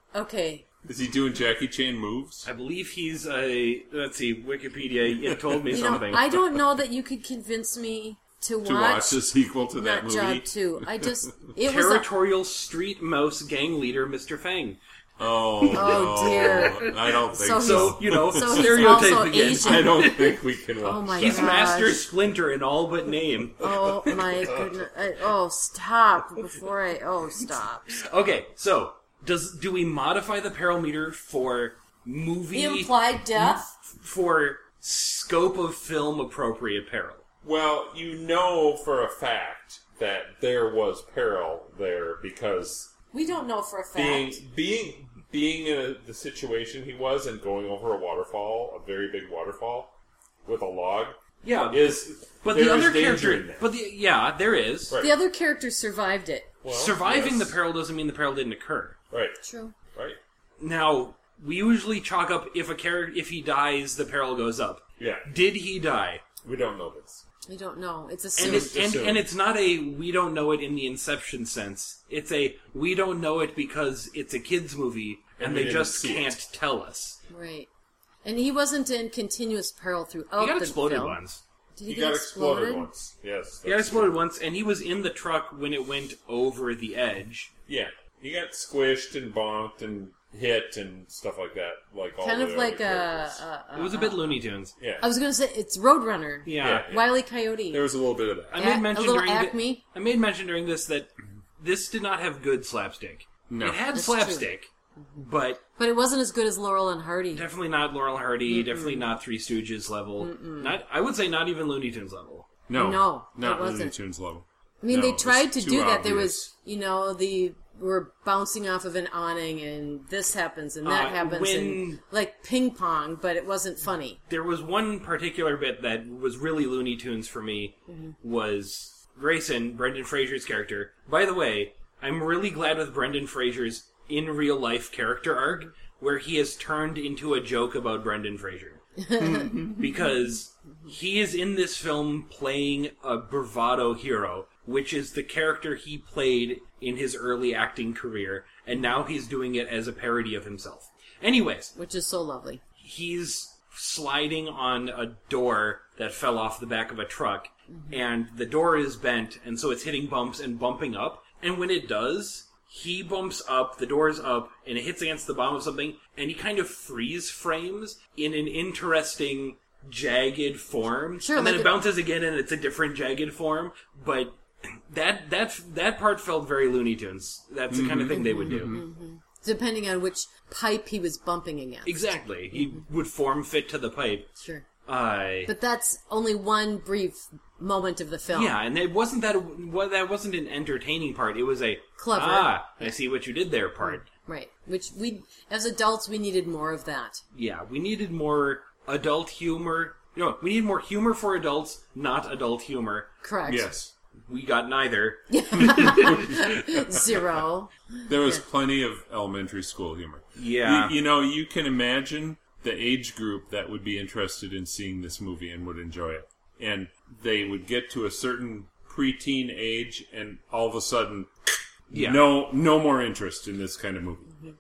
Okay, Is he doing Jackie Chan moves? I believe he's a. Let's see, Wikipedia. It told me you something. know, I don't know that you could convince me to watch, To watch the sequel to that Nut movie? Job Two. I just it was a, Territorial street mouse gang leader Mr. Fang. Oh, Oh, no. dear. I don't think So so. So you know, so he's stereotype also again. Asian. I don't think we can watch. Oh my He's gosh! Master Splinter in all but name. Oh my goodness! I, oh stop before I oh stop. Okay, so does do we modify the parameter for movie Implied death. for scope of film appropriate peril? Well, you know for a fact that there was peril there because We don't know for a fact. being being being in a, the situation he was and going over a waterfall, a very big waterfall with a log Yeah, is but there the is other danger in character, that. but the yeah, there is Right. the other character survived it. Well, surviving yes. the peril doesn't mean the peril didn't occur. Right, True. right. Now we usually chalk up if a character if he dies, the peril goes up. Yeah, Did he die? we don't know this. We don't know. It's and assumed. it's, and, assumed. and it's not a we don't know it in the inception sense. It's a we don't know it because it's a kids movie and, And we they didn't just see it. can't tell us. right. And he wasn't in continuous peril throughout He got the exploded film. once. Did he, He get got exploded? exploded once. Yes. He got that's- exploded once, and he was in the truck when it went over the edge. Yeah, he got squished and bonked and hit and stuff like that. Like all kind the of other like a, characters. a, a. It was a bit Looney Tunes. yeah. I was going to say it's Roadrunner. Yeah. Yeah. Wile E. Coyote. there was a little bit of that. I Ac- made a mention little during the- Acme. I made mention during this that this did not have good slapstick. No. It had That's slapstick, but but it wasn't as good as Laurel and Hardy. definitely not Laurel and Hardy. Definitely not Three Stooges level. Not I would say not even Looney Tunes level. No, No, not it wasn't. Looney Tunes level. I mean, No, they it's tried to too do that. There obvious. was, you know, the we're bouncing off of an awning, and this happens, and that Uh, happens, and when- like ping pong, but it wasn't funny. There was one particular bit that was really Looney Tunes for me. Was Grayson Brendan Fraser's character? By the way, I'm really glad with Brendan Fraser's in real life character arc where he has turned into a joke about Brendan Fraser. because he is in this film playing a bravado hero, which is the character he played in his early acting career, and now he's doing it as a parody of himself. Anyways, which is so lovely. he's sliding on a door that fell off the back of a truck, Mm-hmm. and the door is bent, and so it's hitting bumps and bumping up. And when it does, he bumps up, the door's up, and it hits against the bottom of something, and he kind of freeze frames in an interesting jagged form. Sure, and then like it a- bounces again, and it's a different jagged form. But that that that part felt very Looney Tunes. That's the kind of thing they would do. Mm-hmm. Depending on which pipe he was bumping against. Exactly, he Mm-hmm. would form fit to the pipe. Sure. Uh, But that's only one brief moment of the film. Yeah, and it wasn't that well, that wasn't an entertaining part. It was a Clever. Ah, I see what you did there part. Right. Which we, as adults, we needed more of that. Yeah, we needed more adult humor. No, we need more humor for adults, not adult humor. Correct. Yes, We got neither. Zero. there was plenty of elementary school humor. Yeah. you, you know, you can imagine the age group that would be interested in seeing this movie and would enjoy it, and they would get to a certain preteen age, and all of a sudden, Yeah. no, no more interest in this kind of movie.